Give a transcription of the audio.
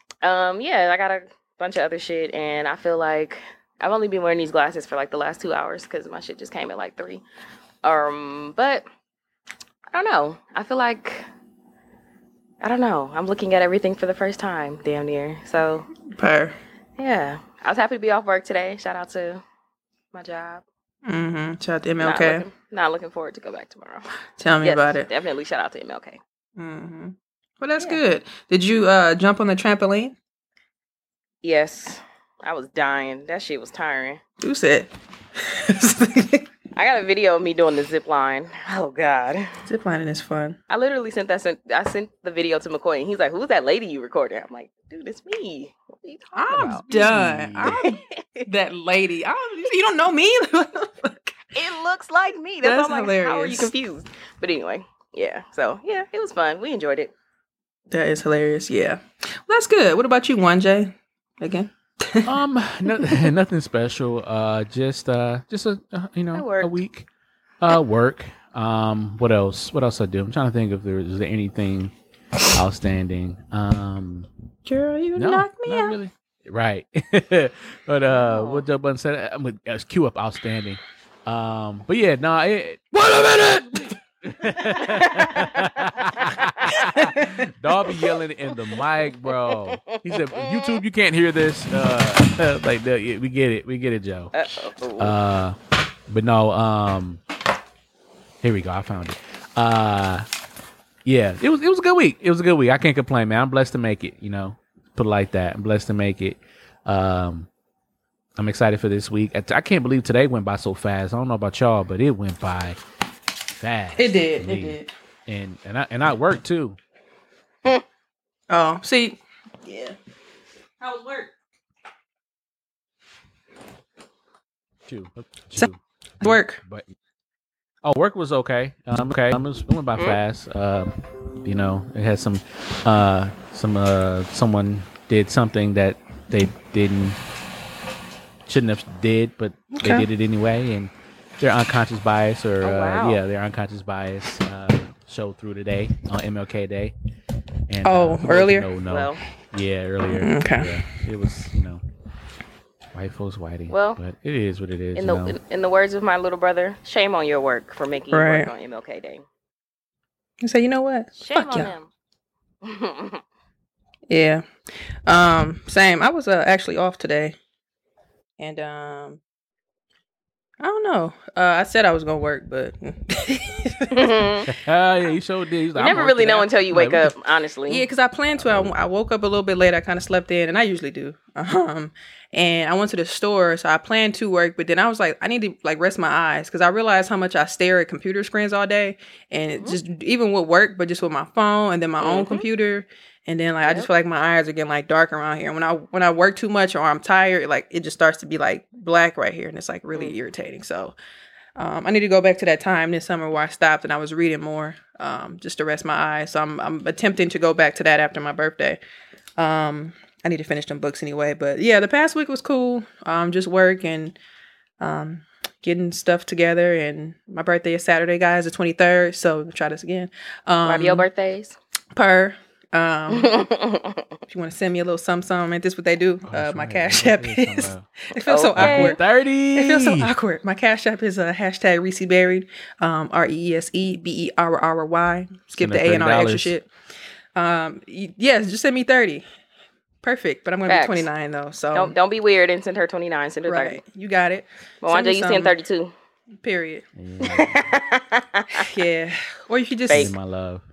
um, yeah, I got a bunch of other shit, and I feel like I've only been wearing these glasses for like the last two hours because my shit just came at like three. Um, but I don't know. I feel like I don't know. I'm looking at everything for the first time, damn near. So Per. yeah, I was happy to be off work today. Shout out to my job. Mm-hmm. Shout out to Not MLK. looking, not looking forward to go back tomorrow. Tell me Yes, about it. Definitely shout out to MLK. Mm-hmm. Well, that's Yeah. good. Did you uh jump on the trampoline? Yes, I was dying. That shit was tiring. Who said? I got a video of me doing the zip line. Oh God. zip lining is fun. I literally sent that. Sent, I sent the video to McCoy, and he's like, "Who's that lady you recorded?" I'm like, "Dude, it's me." What are you talking I'm about? done. I'm that lady. I don't, you don't know me. What the fuck? It looks like me. That's, That's why I'm like, How are you confused? But anyway, yeah. So yeah, it was fun. We enjoyed it. That is hilarious. Yeah. Well, that's good. What about you, Mwanje? Again. um, no, nothing special. Uh, just uh, just a uh, you know a week. Uh, work. Um, what else? What else I do? I'm trying to think if there is there anything outstanding. Um, Girl, you no, knock me out. really. Right, but uh, what Joe Budden said, I'm gonna uh, cue up outstanding. Um, but yeah, no, it, wait a minute. Dog be yelling in the mic, bro. He said, "YouTube, you can't hear this." Uh, like, the, yeah, we get it, we get it, Joe. Uh-oh. Uh, but no, um, here we go. I found it. Uh, yeah, it was it was a good week. It was a good week. I can't complain, man. I'm blessed to make it. You know, put it like that. I'm blessed to make it. Um, I'm excited for this week. I I can't believe today went by so fast. I don't know about y'all, but it went by fast. It did. It did. And and I and I worked too. Oh, see. Yeah. How was work? Too. So- too. Work. But oh, work was okay. Um, okay, um, it, was, it went by Mm. fast. Um, you know, it had some, uh, some, uh, someone did something that they didn't, shouldn't have did, but they did it anyway, and their unconscious bias or Oh, uh, yeah, their unconscious bias uh, showed through today on MLK Day. And, Oh, for those who earlier? know, know. Well. yeah, earlier. Okay. Yeah, it was you know, white folks whiting. Well, but it is what it is. In you the know? in, in the words of my little brother, shame on your work for making Right. you work on MLK Day. You say, you know what? Shame Fuck on y'all. them. Yeah. Um, same. I was uh, actually off today. And um I don't know. Uh I said I was gonna work, but you Ah, yeah, you sure did. He's like, I'm never really know out. until you wake like, up. Honestly, Yeah, because I planned to. I, I woke up a little bit late. I kind of slept in, and I usually do. Um, and I went to the store, so I planned to work, but then I was like, I need to like rest my eyes because I realized how much I stare at computer screens all day, and it just even with work, but just with my phone and then my own Mhm. computer, and then like I just feel like my eyes are getting like dark around here. When I when I work too much or I'm tired, like it just starts to be like black right here, and it's like really Mm. irritating. So. Um, I need to go back to that time this summer where I stopped and I was reading more, um, just to rest my eyes. So I'm I'm attempting to go back to that after my birthday. Um, I need to finish them books anyway. But yeah, the past week was cool. Um, just work and um, getting stuff together. And my birthday is Saturday, guys, the 23rd. So try this again. Um, Happy your birthdays. Per. Um, if you want to send me a little some some, and this what they do. Oh, uh, my right. cash Yeah, app is is. it feels so awkward. Thirty. It feels so awkward. My cash app is a hashtag Reese Berry, um, R E E S E B E R R Y. Skip Send the A and all the extra shit. Um, y- yes, just send me thirty. Perfect, but I'm gonna Facts. be 29 though. So Don't don't be weird and send her 29. Send her right, you got it. 30. Well, Send me you send 32. Period. Yeah, Yeah, or if you just Fake. send my love.